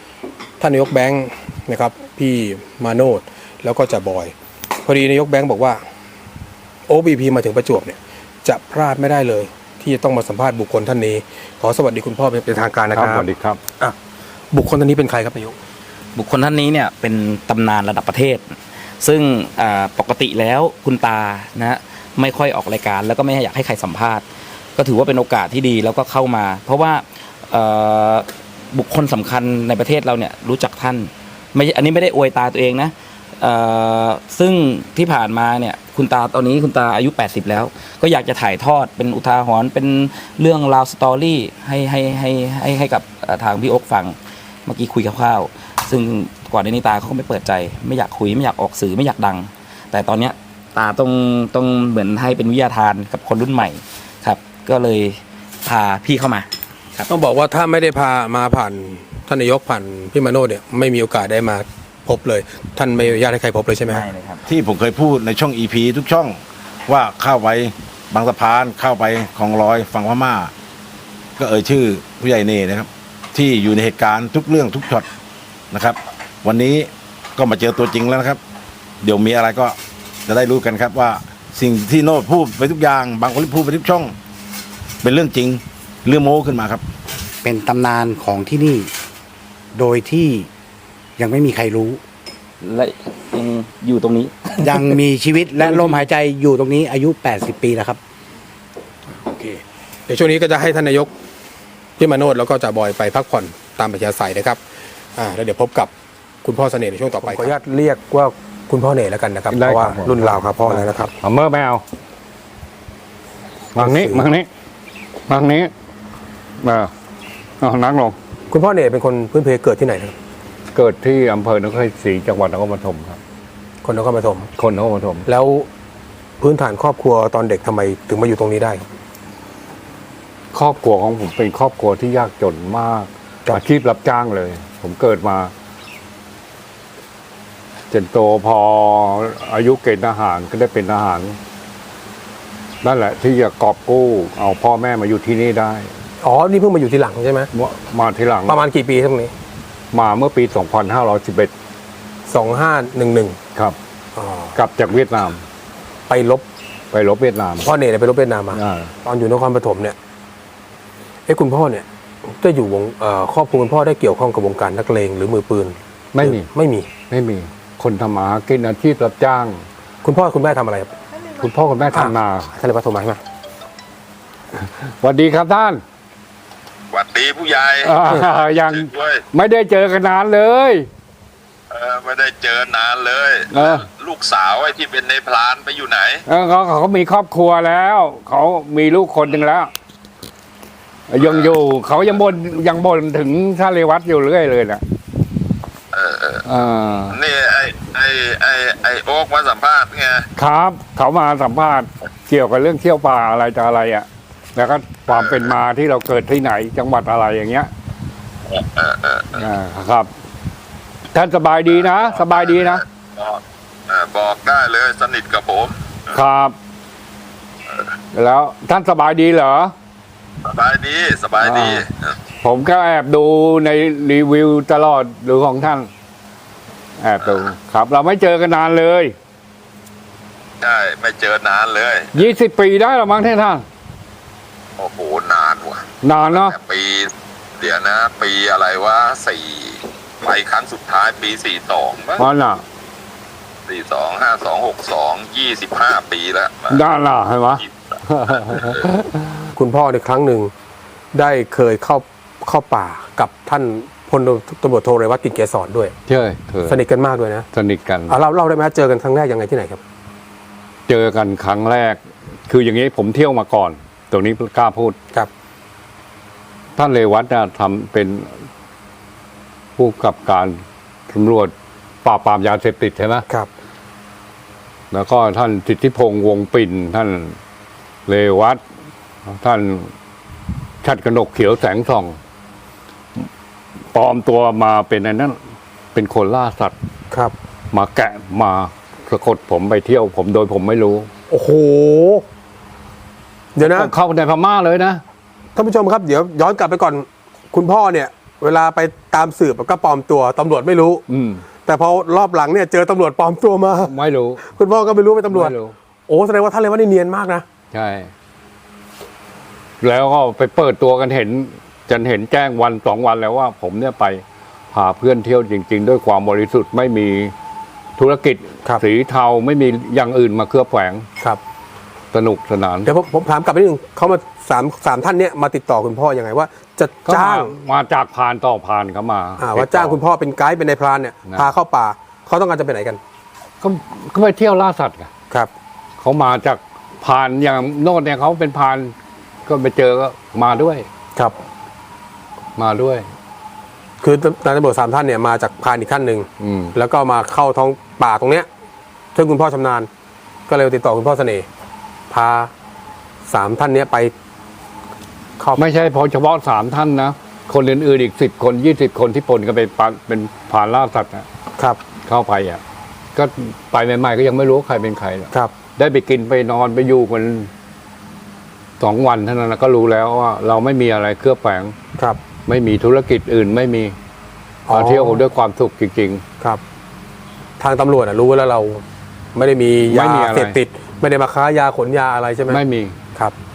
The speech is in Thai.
ท่านนายกแบงค์นะครับพี่มาโนดแล้วก็จ่าบอย พอดีนายกแบงค์บอกว่าโอ p ีมาถึงประจวบเนี่ยจะพลาดไม่ได้เลย ที่จะต้องมาสัมภาษณ์บุคคลท่านนี้ ขอสวัสดีคุณพ่อเป็นทางการนะคครัรับบสวัสดีครับอะบุคคลท่านนี้เป็นใครครับนายกบุคคลท่านนี้เนี่ยเป็นตำนานระดับประเทศ ซึ่งอ่าปกติแล้วคุณตานะฮะ ไม่ค่อยออกรายการ แล้วก็ไม่อยากให้ใครสัมภาษณ์ ก็ถือว่าเป็นโอกาสที่ดีแล้วก็เข้ามา เพราะว่าบุคคลสำคัญในประเทศเราเนี่ยรู้จักท่านไม่อันนี้ไม่ได้อวยตาตัวเองนะซึ่งที่ผ่านมาเนี่ยคุณตาตอนนี้คุณตาอายุ 80 แล้ว ก็อยากจะถ่ายทอดเป็นอุทาหรณ์เป็นเรื่องราวสตอรี่ให้ให้ให้ให้ให้กับทางพี่โอ๊กฟังเมื่อกี้คุยคร่าวๆซึ่งก่อนในนี้ตาเขาก็ไม่เปิดใจ ไม่อยากคุยไม่อยากออกสื่อไม่อยากดัง แต่ตอนเนี้ย ตาต้องต้องเหมือนให้เป็นวิทยาทานกับคนรุ่นใหม่ครับ ก็เลยพาพี่เข้ามาต้องบอกว่าถ้าไม่ได้พามาผ่านท่านนายกผ่านพี่มาโนดเนี่ยไม่มีโอกาสได้มาพบเลย ท่านไม่อนุญาตให้ใครพบเลยใช่ไหมฮะได้เลยครับ ที่ผมเคยพูดในช่อง EP ทุกช่องว่าเข้าไปบางสะพานเข้าไปคลองลอยฝั่งพม่า ก็เอ่ยชื่อผู้ใหญ่เนนะครับ ที่อยู่ในเหตุการณ์ทุกเรื่องทุกช็อตนะครับ วันนี้ก็มาเจอตัวจริงแล้วนะครับ เดี๋ยวมีอะไรก็ จะได้รู้กันครับว่าสิ่งที่โน้ตพูดไปทุกอย่าง บางคนที่พูดไปทุกช่อง เป็นเรื่องจริงเรื่องโม้ขึ้นมาครับ เป็นตำนานของที่นี่ โดยที่ยังไม่มีใครรู้ และยังอยู่ตรงนี้ ยังมีชีวิตและลมหายใจอยู่ตรงนี้อายุ 80 ปีแล้วครับ โอเค เดี๋ยวช่วงนี้ก็จะให้ท่านนายกพี่มาโนดแล้วก็จ่าบอยไปพักผ่อนตามปัญญาสายนะครับ อ่าแล้วเดี๋ยวพบกับคุณพ่อเสน่ห์ในช่วงต่อไปขออนุญาตเรียกว่า คุณพ่อเน่ห์แล้วกันนะครับ ได้เพราะว่าครับผม รุ่นราวครับพ่อแล้วนะครับ เอาเมื่อไม่เอามังนี้มังนี้มังนี้เออเอานั่งลง คุณพ่อเน่ห์เป็นคนพื้นเพเกิดที่ไหนนะครับเกิดที่อำเภอนครศรีจังหวัดนครปฐมครับ คนนครปฐมคนนครปฐมแล้วพื้นฐานครอบครัวตอนเด็กทำไมถึงมาอยู่ตรงนี้ได้ ครับครอบครัวของผมเป็นครอบครัวที่ยากจนมากครับ อาชีพรับจ้างเลย ผมเกิดมา จนโตพออายุเกณฑ์ทหารก็ได้เป็นทหารนั่นแหละ ที่จะกอบกู้เอาพ่อแม่มาอยู่ที่นี่ได้ อ๋อ นี่เพิ่งมาอยู่ทีหลังใช่ไหมมามาทีหลังประมาณกี่ปีครับตรงนี้มาเมื่อปี 2511สองห้าหนึ่งหนึ่งครับกลับจากเวียดนามไปลบไปรบเวียดนาม พ่อเน่ห์เนี่ยไปลบเวียดนามมาอ่า ตอนอยู่นครปฐมเนี่ยเอ้คุณพ่อเนี่ยได้อยู่วงเอ่อครอบครัวคุณพ่อได้เกี่ยวข้องกับวงการนักเลงหรือมือปืนไม่มี ไม่มีไม่มี คนทำมาหากินอาชีพรับจ้าง คุณพ่อคุณแม่ทำอะไรครับคุณพ่อคุณแม่ทำนาท่านเลยพัฒนาใช่ไหมสวัสดีครับท่านหวัดดีผู้ใหญ่อ่ายังด้วยไม่ได้เจอกันนานเลย เออไม่ได้เจอนานเลยเออ ลูกสาวไอ้ที่เป็นในพลานไปอยู่ไหน เออเขาเขามีครอบครัวแล้ว เขามีลูกคนหนึ่งแล้ว ยังอยู่เขายังบนยังบนถึงท่าเรวัตอยู่เรื่อยเลยนะ เออเอออ่านี่ไอ้ไอ้ไอ้ไอ้โอ๊กมาสัมภาษณ์ไงครับเขามาสัมภาษณ์เกี่ยวกับเรื่องเที่ยวป่าอะไรต่ออะไรอะ แล้วก็ความเป็นมาที่เราเกิดที่ไหนจังหวัดอะไรอย่างเงี้ยเออเอออ่าครับ ท่านสบายดีนะ สบายดีนะบอกเออบอกได้เลยสนิทกับผม ครับ แล้วท่านสบายดีเหรอ สบายดีสบายดีอ่า ผมก็แอบดูในรีวิวตลอดหรือของท่าน แอบดูครับ เราไม่เจอกันนานเลยใช่ไม่เจอนานเลยยี่สิบปีได้หรือมั้งท่านโอ้โหนานว่ะ นานเนาะแต่ปีเดี๋ยวนะ ปีอะไรวะสี่ไปครั้งสุดท้ายปีสี่สองมันอะสี่สองห้าสองหกสองยี่สิบห้าปีแล้วด้านล่ะเห็นไหมคุณพ่อในครั้งหนึ่งได้เคยเข้า เข้าป่ากับท่านพลตำรวจโทเรวัตกิจเกษรด้วยเช่เธอสนิทกันมากด้วยนะสนิทกันอะเราเล่าได้ไหมฮะเจอกันครั้งแรกยังไงที่ไหนครับ เจอกันครั้งแรก คืออย่างนี้ผมเที่ยวมาก่อน ตรงนี้กล้าพูดครับ ท่านเรวัตนะทำเป็นผู้กำกับการตำรวจปราบปรามยาเสพติดใช่ไหมครับ แล้วก็ท่านสิทธิพงษ์วงปิ่น ท่านเรวัตท่านชัดกนกเขียวแสงส่อง ปลอมตัวมาเป็นอันนั้น เป็นคนล่าสัตว์ครับ มาแกะมาสะกดผมไปเที่ยว ผมโดยผมไม่รู้โอ้โห เดี๋ยวนะเข้าในพม่าเลยนะ ท่านผู้ชมครับเดี๋ยวย้อนกลับไปก่อนคุณพ่อเนี่ย เวลาไปตามสืบก็ปลอมตัวตำรวจไม่รู้ อืม แต่พอรอบหลังเนี่ยเจอตำรวจปลอมตัวมา ไม่รู้คุณพ่อก็ไม่รู้เป็นตำรวจ ไม่รู้ โอ้แสดงว่าท่านเลยว่านี่เนียนมากนะ ใช่ แล้วก็ไปเปิดตัวกันเห็น จันเห็นแจ้งวันสองวันแล้วว่า ผมเนี่ยไปพาเพื่อนเที่ยวจริง ๆ ด้วยความบริสุทธิ์ไม่มีธุรกิจครับสีเทาไม่มีอย่างอื่นมาเคลือบแฝงครับสนุกสนานเดี๋ยวผมผมถามกลับไปนิดนึงเขามาสามสามท่านเนี่ยมาติดต่อคุณพ่อยังไงว่า จะก็จ้างมามาจากพานต่อพานเขามาอ่าว่าจ้างคุณพ่อเป็นไกด์เป็นนายพรานเนี่ยนะพาเข้าป่าเขาต้องการจะไปไหนกันก็ก็ไปเที่ยวล่าสัตว์ไงครับ เขามาจากพานอย่างโน่นเนี่ยเขาเป็นพานก็ไปเจอก็มาด้วย ครับ มาด้วย คือนายตำรวจสามท่านเนี่ยมาจากพรานอีกท่านหนึ่งอืม แล้วก็มาเข้าท้องป่าตรงเนี้ยซึ่งคุณพ่อชำนาญ ก็เลยติดต่อคุณพ่อเสน่ห์พาสามท่านเนี้ยไปเข้าไม่ใช่เพอเฉพาะสามท่านนะ คนอื่นๆอีกสิบคนยี่สิบคนที่ปนกันไปปานเป็นผ่านล่าสัตว์นะครับเข้าไปอะ ก็ไปใหม่ๆก็ยังไม่รู้ว่าใครเป็นใครหรอกครับ ได้ไปกินไปนอนไปอยู่กันสองวันเท่านั้นนะก็รู้แล้วว่า เราไม่มีอะไรเครือบแฝง ครับ ไม่มีธุรกิจอื่นไม่มีอ๋อ มาเที่ยวด้วยความสุขจริง ครับ ทางตำรวจอะรู้แล้วเราไม่ได้มีไม่ยามีอะไร เสพติด ไม่ได้มาค้ายาขนยาอะไรใช่ไหมๆ ไม่มี ครับ